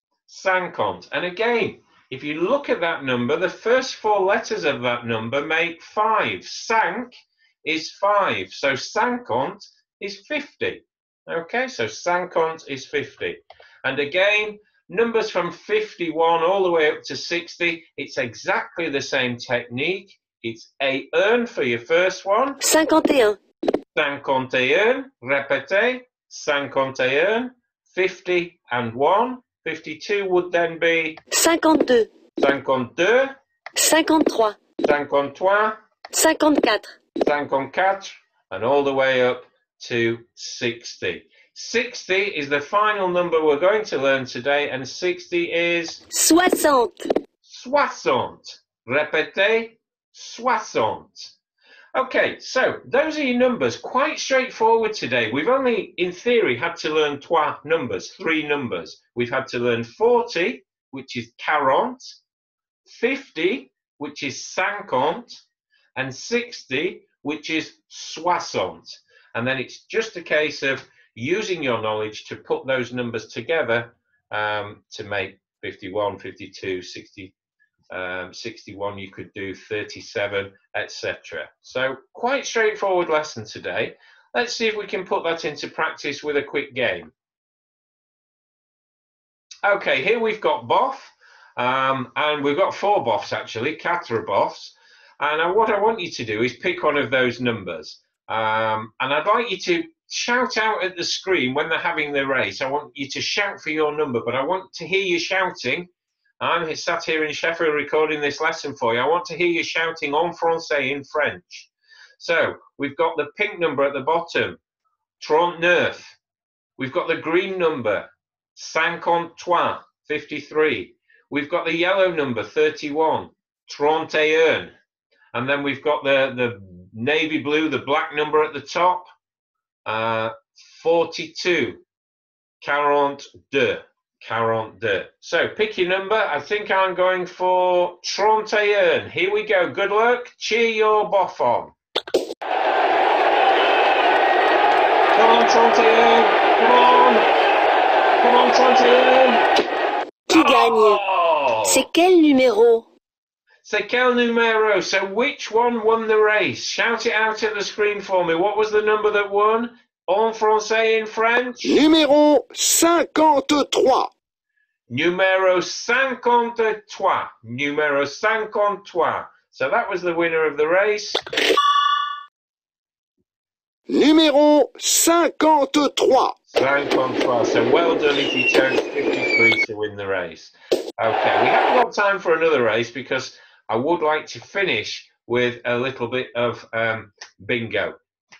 50. And again, if you look at that number, the first four letters of that number make five. Cinq is five. So cinquante is 50. Okay, so cinquante is 50. And again, numbers from 51 all the way up to 60, it's exactly the same technique. It's a earn for your first one. 51, 51, répétez, 51, 50 and 1. 52 would then be 52, 52, 53, 53, 54, 54, and all the way up to 60. 60 is the final number we're going to learn today, and 60 is 60, 60. Répétez, 60. Okay, so those are your numbers. Quite straightforward today. We've only, in theory, had to learn trois numbers, three numbers. We've had to learn 40, which is 40, 50, which is 50, and 60, which is 60. And then it's just a case of using your knowledge to put those numbers together um, to make 51, 52, 60, um, 61, you could do 37, etc. So quite straightforward lesson today. Let's see if we can put that into practice with a quick game. Okay, here we've got Boff, um, and we've got four Boffs actually, quatre Boffs. And uh, what I want you to do is pick one of those numbers. Um, and I'd like you to shout out at the screen when they're having the race. I want you to shout for your number, but I want to hear you shouting I'm sat here in Sheffield recording this lesson for you. I want to hear you shouting en français in French. So we've got the pink number at the bottom, 39. We've got the green number, 53, 53. We've got the yellow number, 31, 31. And then we've got the, the navy blue, the black number at the top, uh, 42, 42. 42. So pick your number. I think I'm going for 31. Here we go. Good luck. Cheer your boff on. Come on, 31. Come on. Come on, 31. Qui gagne Oh! C'est quel numéro C'est quel numéro? So which one won the race? Shout it out at the screen for me. What was the number that won? En français, in French? Numéro 53. Numero 53. Numero 53. So that was the winner of the race. Numéro 53. 53. So well done if you chose 53 to win the race. Okay, we haven't got time for another race because I would like to finish with a little bit of um, bingo.